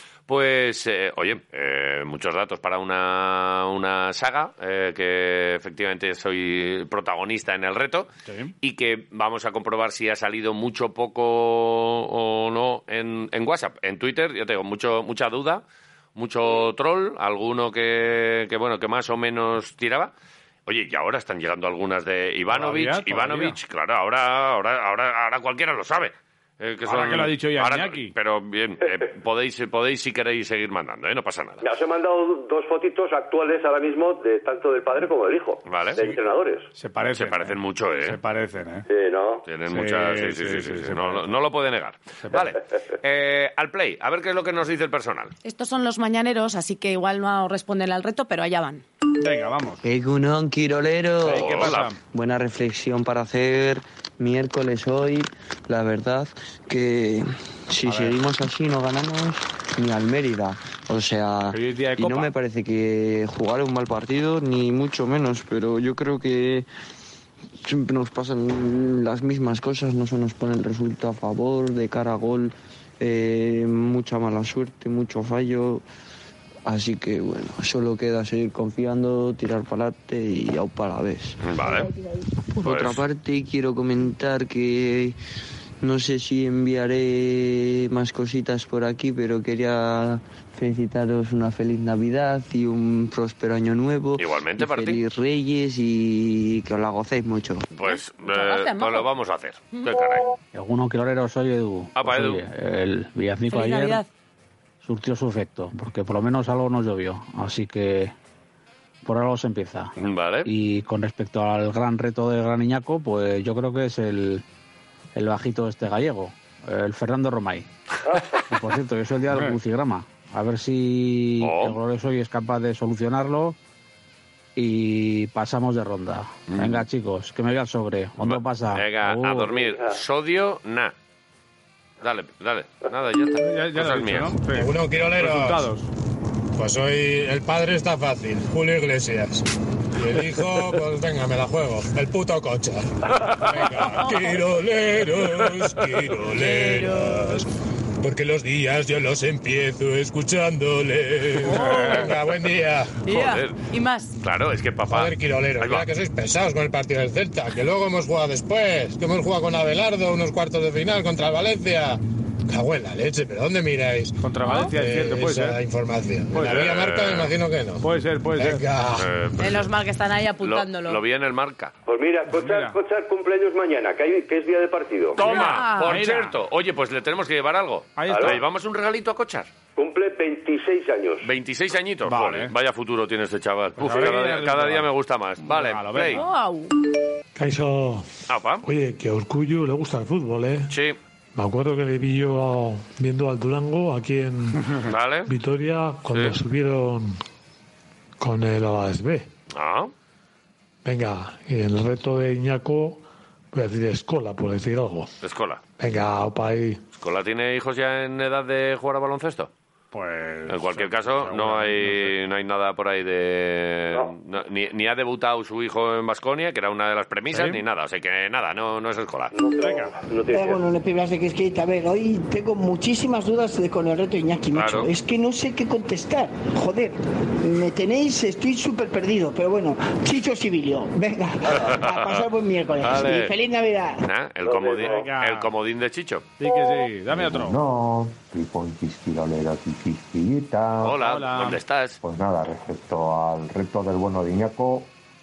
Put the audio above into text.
Pues, eh, oye, eh, muchos datos para una, una saga, eh, que efectivamente soy protagonista en el reto Sí. y que vamos a comprobar si ha salido mucho, poco o no en, en WhatsApp. En Twitter, yo tengo mucho, mucha duda, mucho troll, alguno que, que, bueno, que más o menos tiraba. Oye, y ahora están llegando algunas de Todavía, Ivanovic, todavía. Ivanovic, claro, ahora, ahora, ahora, ahora cualquiera lo sabe. eh, Ahora que lo ha dicho ya ahora- Iñaki. Pero bien, eh, podéis, podéis si queréis seguir mandando, ¿eh? no pasa nada. Ya os he mandado dos fotitos actuales ahora mismo, de tanto del padre como del hijo, Vale. de Sí. entrenadores. Se parecen. Se parecen ¿eh? mucho, ¿eh? Se parecen, ¿eh? Sí, ¿no? Tienen Sí, muchas. Sí, sí, sí, sí, sí, sí, se No, parece. no- no lo puede negar. Vale. Eh, al play, a ver qué es lo que nos dice el personal. Estos son los mañaneros, así que igual no responden al reto, pero allá van. Venga, vamos. Egunon, Quirolero. Ey, ¿Qué Hola. pasa? Buena reflexión para hacer miércoles hoy. La verdad que si seguimos así no ganamos ni al Mérida. O sea, Hoy es día de y no Copa. me parece que jugar un mal partido, ni mucho menos, pero yo creo que siempre nos pasan las mismas cosas, no se nos pone el resultado a favor, de cara a gol, eh, mucha mala suerte, mucho fallo. Así que bueno, solo queda seguir confiando, tirar para adelante y au para la vez. Vale. Por Pues- otra parte, quiero comentar que no sé si enviaré más cositas por aquí, pero quería felicitaros una feliz Navidad y un próspero año nuevo. Igualmente Y para ti. Feliz Reyes y que os la gocéis mucho. Pues, Muchas eh, gracias, pues lo majo. vamos a hacer. Qué caray. Algunos quiloreros, soy Edu. Pues Ah, pa, Edu. oye, el villancico Feliz ayer Navidad. surtió su efecto, porque por lo menos algo nos llovió. Así que por algo se empieza. Vale. Y con respecto al gran reto del gran Iñaco, pues yo creo que es el, el bajito este gallego, el Fernando Romay. Y por cierto, yo soy el día del crucigrama. A ver si Oh. el glorioso hoy es capaz de solucionarlo y pasamos de ronda. Mm. Venga, chicos, que me vea el sobre. ¿Cuándo Ah, pasa? Venga, a oh. Agur. dormir. Sodio, na. Dale, dale. Nada, ya está. Ya, ya lo Cosas he dicho, mías. ¿no? Sí. Uno Quiroleros. Resultados. Pues hoy el padre está fácil, Julio Iglesias. Y el hijo, pues venga, me la juego. El puto coche. Venga, quiroleros, quiroleros. Porque los días yo los empiezo escuchándoles. Venga, buen día. Joder. Y más. Claro, es que papá. Joder, quiroleros, Ahí va. mira que sois pesados con el partido del Celta, que luego hemos jugado después, que hemos jugado con Abelardo unos cuartos de final contra el Valencia. Cago en la leche, pero ¿dónde miráis? Contra Valencia, es cierto, Eh, puede esa ser. información. Puede la ser. Vía Marca me imagino que no. Puede ser, puede ser. Venga. Eh, Menos mal que están ahí lo, apuntándolo. lo vi en el marca. Pues mira, mira. Cochar, Cochar cumpleaños mañana, que, hay- que es día de partido. ¡Toma! Mira, Por mira. cierto. Oye, pues le tenemos que llevar algo. Ahí está. ¿Le llevamos un regalito a Cochar? Cumple 26 años. 26 añitos. Vale. Pues Joder, vaya futuro tiene este chaval. Uf, habrá cada que día, darle cada un día me regalo. gusta más. Vale, regalo, play. venga. Guau. Caiso, Ah, pa. oye, que a Urcullu le gusta el fútbol, ¿eh? Sí, Me acuerdo que le vi yo viendo al Durango aquí en vale. Vitoria cuando Sí. subieron con el Alavés B. Ah, Venga, y el reto de Iñaco, voy a decir escola, por decir algo. Escola. Venga, opa ahí. ¿Escola tiene hijos ya en edad de jugar a baloncesto? Pues. En cualquier caso, no hay, no hay nada por ahí de... No. no, ni, ni ha debutado su hijo en Basconia, que era una de las premisas, Sí. ni nada. O sea que nada, no, no es escolar. Venga. Noticias. Ah, Bueno, le pibas de Quisqueita, a ver, hoy tengo muchísimas dudas de- con el reto Iñaki, macho. Claro. Es que no sé qué contestar. Joder, me tenéis, estoy súper perdido, pero bueno, Chicho Sibilio, venga, a pasar buen miércoles. Vale. Y feliz Navidad. Nah, ¿Eh? El, Lo comodín, mismo. Venga. el comodín de Chicho. Sí, que sí. Dame otro. No, tripón quisquilolero y quisquillita. Hola, Hola. ¿dónde estás? Pues nada, respecto al reto del bueno de Iñaco,